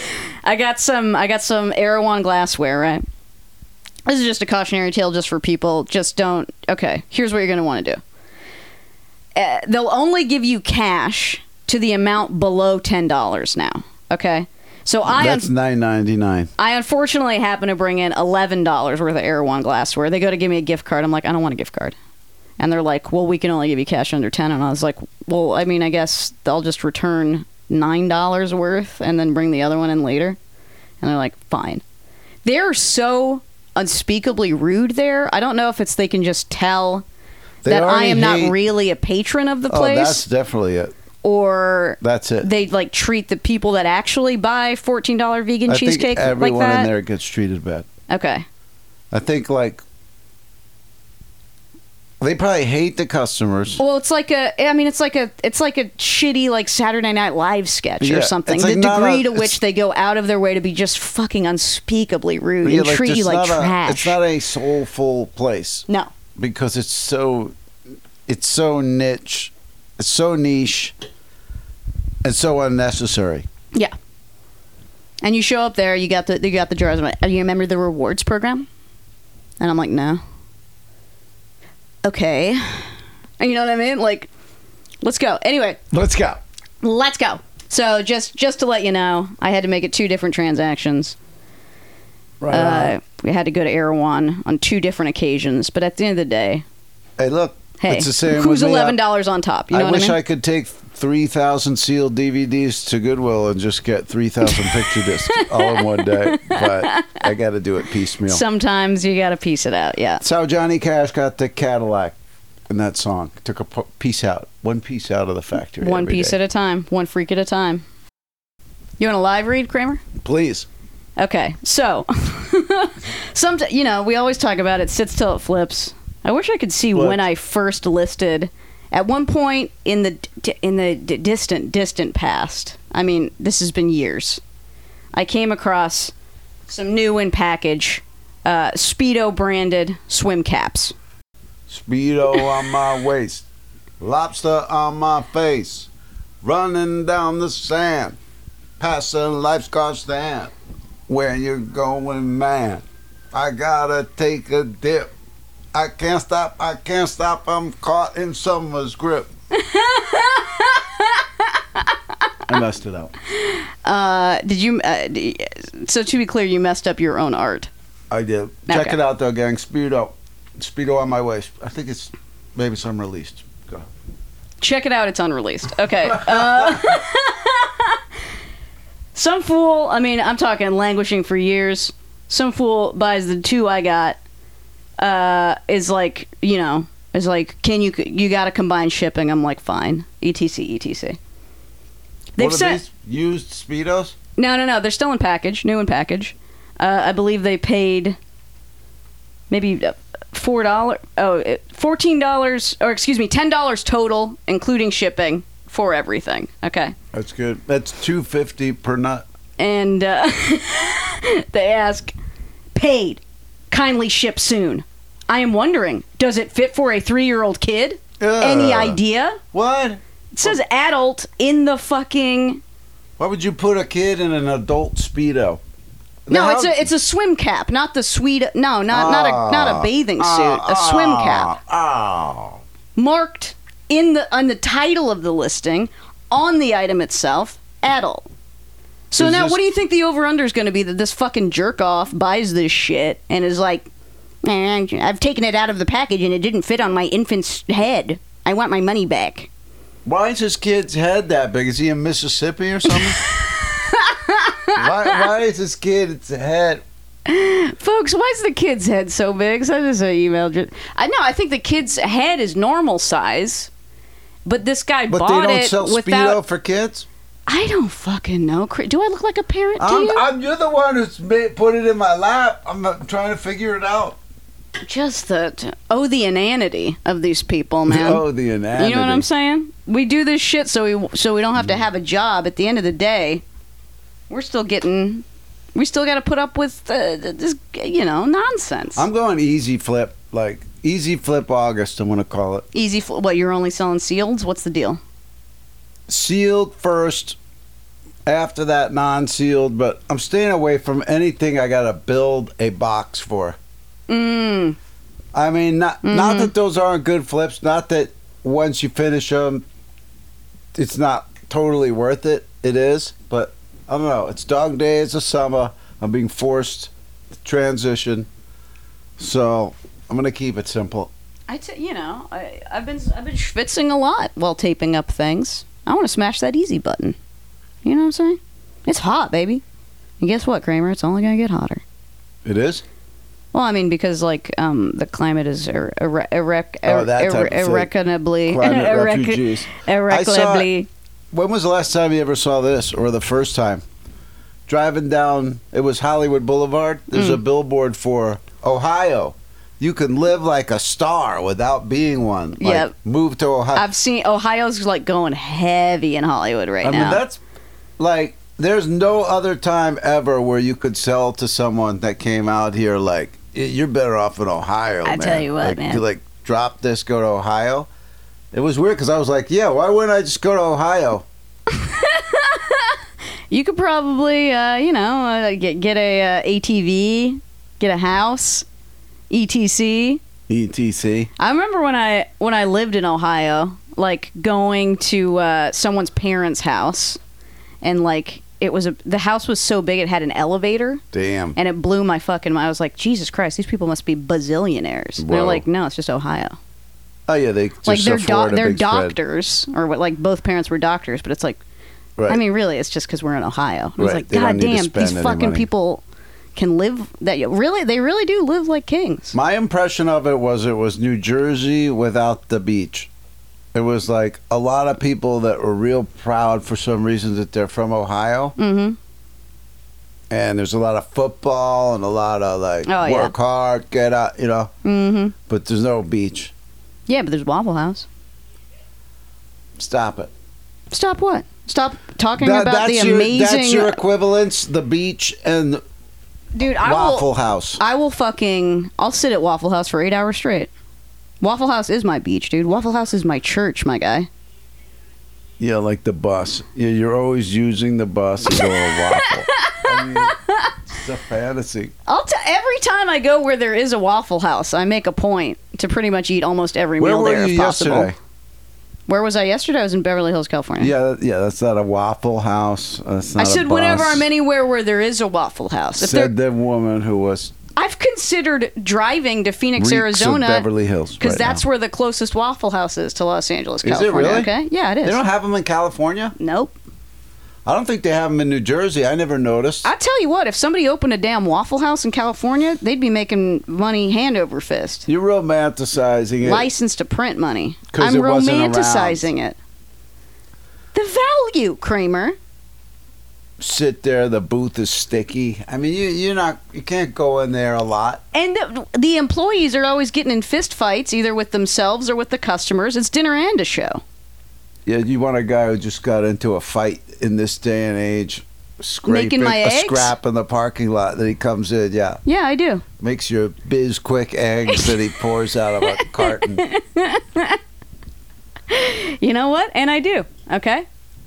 I got some I got some Erewhon glassware, right? This is just a cautionary tale just for people. Just don't okay, here's what you're gonna want to do. Uh, they'll only give you cash to the amount below ten dollars now. Okay? So I That's nine ninety nine. I unfortunately happen to bring in eleven dollars worth of Erewhon glassware. They go to give me a gift card. I'm like, I don't want a gift card. And they're like, Well, we can only give you cash under ten. And I was like, Well, I mean, I guess I'll just return nine dollars worth and then bring the other one in later. And they're like, Fine. They're so unspeakably rude there. I don't know if it's they can just tell They that I already am not hate- really a patron of the Oh, place that's definitely it. or That's it. they like treat the people that actually buy fourteen dollar vegan I think cheesecake everyone like that. in there gets treated bad. Okay. I think like they probably hate the customers. Well, it's like a. I mean, it's like a. It's like a shitty like Saturday Night Live sketch Yeah, or something. it's like the not degree a- to it's- which they go out of their way to be just fucking unspeakably rude Yeah, and treat you it's like not trash. A, it's not a soulful place no, because it's so it's so niche, it's so niche, and so unnecessary. yeah. And you show up there, you got the you got the jars. I'm like, "Are you remember the rewards program? And I'm like, no. Okay, and you know what I mean? Like, let's go. Anyway, Let's go. let's go. So just just to let you know, I had to make it two different transactions. Right. uh, we had to go to Erewhon on two different occasions, but at the end of the day, hey, look. hey, it's the same who's with me. I- eleven dollars on top? You know I what wish I mean? I could take three thousand sealed DVDs to Goodwill and just get three thousand picture discs all in one day, but I got to do it piecemeal. Sometimes you got to piece it out. Yeah, That's how Johnny Cash got the Cadillac in that song. Took a po- piece out, one piece out of the factory. one piece at a time, one freak at a time. You want a live read, Kramer? a please. Okay, so some you know we always talk about it sits till it flips. I wish I could see Look. when I first listed. At one point in the d- in the d- distant distant past, I mean this has been years. I came across some new in package uh, Speedo branded swim caps. Speedo on my waist, lobster on my face, running down the sand, passing life's car stand. Where you going, man? I gotta take a dip. I can't stop. I can't stop. I'm caught in summer's grip. I I messed it up. Uh, did you? Uh, d- so to be clear, you messed up your own art. I did. Check Okay. it out though, gang. Speedo, Speedo on my waist. I think it's maybe it's unreleased. Go. Check it out; it's unreleased. Okay. Uh, some fool. I mean, I'm talking languishing for years. Some fool buys the two I got. Uh, is like you know is like can you you got to combine shipping? I'm like fine. E Etc. Etc. They've What are sent. these? used Speedos. No, no, no. They're still in package, new in package. Uh, I believe they paid maybe uh, four dollar, oh, uh, fourteen dollars, or excuse me, ten dollars total, including shipping for everything. Okay, That's good. That's two fifty per nut. and uh, they ask, paid, kindly ship soon. I am wondering, does it fit for a three-year-old kid? Any Ugh. idea? What? It says adult in the fucking. Why would you put a kid in an adult Speedo? No, Now, it's a it's a swim cap, not the sweet. No, not not a Ah. not a bathing suit, a swim cap Oh, marked in the on the title of the listing on the item itself, adult. So Is now, this- what do you think the over under is going to be that this fucking jerk off buys this shit and is like, "Eh, I've taken it out of the package and it didn't fit on my infant's head. I want my money back. why is his kid's head that big? Is he in Mississippi or something? why, why is his kid's head? Folks, why is the kid's head so big? So I just uh, emailed. I know. I think the kid's head is normal size, but this guy But bought they don't it sell without. Speedo for kids. I don't fucking know. Cri- Do I look like a parent to I'm, you? I'm, you're the one who's ma- put it in my lap. I'm uh, trying to figure it out. Just the oh, the inanity of these people, man. Oh, the inanity. you know what I'm saying? We do this shit so we so we don't have to have a job. At the end of the day, we're still getting. We still got to put up with uh, this, you know, nonsense. I'm going easy flip, like easy flip August. I'm going to call it Easy. Fl- what you're only selling seals? What's the deal? sealed first. After that, non-sealed. But I'm staying away from anything I got to build a box for. Mm. I mean, not Mm-hmm. not that those aren't good flips. Not that once you finish them, it's not totally worth it. It is, but I don't know. It's dog days of summer. I'm being forced to transition, so I'm gonna keep it simple. I, t- you know, I, I've been I've been schwitzing a lot while taping up things. I want to smash that easy button. You know what I'm saying? It's hot, baby. And guess what, Kramer? It's only gonna get hotter. It is. Well, I mean, because like um, the climate is ir- ir- irrec- Oh, ir- that type ir- of thing. er, irrecognably Climate irrec- refugees. irrecognably. When was the last time you ever saw this, or the first time? Driving down, it was Hollywood Boulevard. There's Mm. a billboard for Ohio. You can live like a star without being one. Like, Yep. Move to Ohio. I've seen Ohio's like going heavy in Hollywood right I now. mean, that's like there's no other time ever where you could sell to someone that came out here like "Y- you're better off in Ohio. I man." tell you what, like, man. You like drop this, go to Ohio. It was weird because I was like, yeah, why wouldn't I just go to Ohio? you could probably uh, you know uh, get get a uh, ATV, get a house, E etc. E ETC. I remember when I when I lived in Ohio, like going to uh, someone's parents' house, and like it was a the house was so big it had an elevator, Damn. and it blew my fucking. mind. I was like, Jesus Christ, these people must be bazillionaires. And They're Whoa. like, no, it's just Ohio. Oh yeah, they just like they're afford a they're big spread. doctors or what? Like both parents were doctors, but it's like Right. I mean, really, it's just because we're in Ohio. It's Right, like, they don't God need to damn, spend these any fucking money." people can live that really they really do live like kings. My impression of it was it was New Jersey without the beach. It was like a lot of people that were real proud for some reason that they're from Ohio. Mm-hmm. and there's a lot of football and a lot of like Oh, yeah. work hard, get out, you know. Mm-hmm. But there's no beach. Yeah, but there's Waffle House. Stop it. Stop what? Stop talking That- about the that's, your, amazing that's your equivalents: the beach and dude. I Waffle will. House. I will fucking. I'll sit at Waffle House for eight hours straight. Waffle House is my beach, dude. Waffle House is my church, my guy. Yeah, like the bus. Yeah, you're always using the bus to go to waffle. I mean, it's a fantasy. I'll t- every time I go where there is a Waffle House, I make a point to pretty much eat almost every Where meal were there you if possible. yesterday? Where was I yesterday? I was in Beverly Hills, California. Yeah, that- yeah, that's not a Waffle House. That's not I a said whenever bus. I'm anywhere where there is a Waffle House. If there, Said the woman who was I've considered driving to Phoenix, Reeks of Arizona, Beverly Hills because right that's now. where the closest Waffle House is to Los Angeles, Is it California. really? Okay, yeah, it is. They don't have them in California. nope. I don't think they have them in New Jersey. I never noticed. I tell you what, if somebody opened a damn Waffle House in California, they'd be making money hand over fist. You're romanticizing it. License to print money. 'Cause I'm it wasn't around. romanticizing it. The value, Kramer. Sit there. The booth is sticky. I mean, you you're not you can't go in there a lot. And the, the employees are always getting in fist fights, either with themselves or with the customers. It's dinner and a show. Yeah, you want a guy who just got into a fight in this day and age, scraping Making my a eggs? scrap in the parking lot. Then he comes in. Yeah, Yeah, I do. makes your biz quick eggs that he pours out of a carton. You know what? And I do. Okay,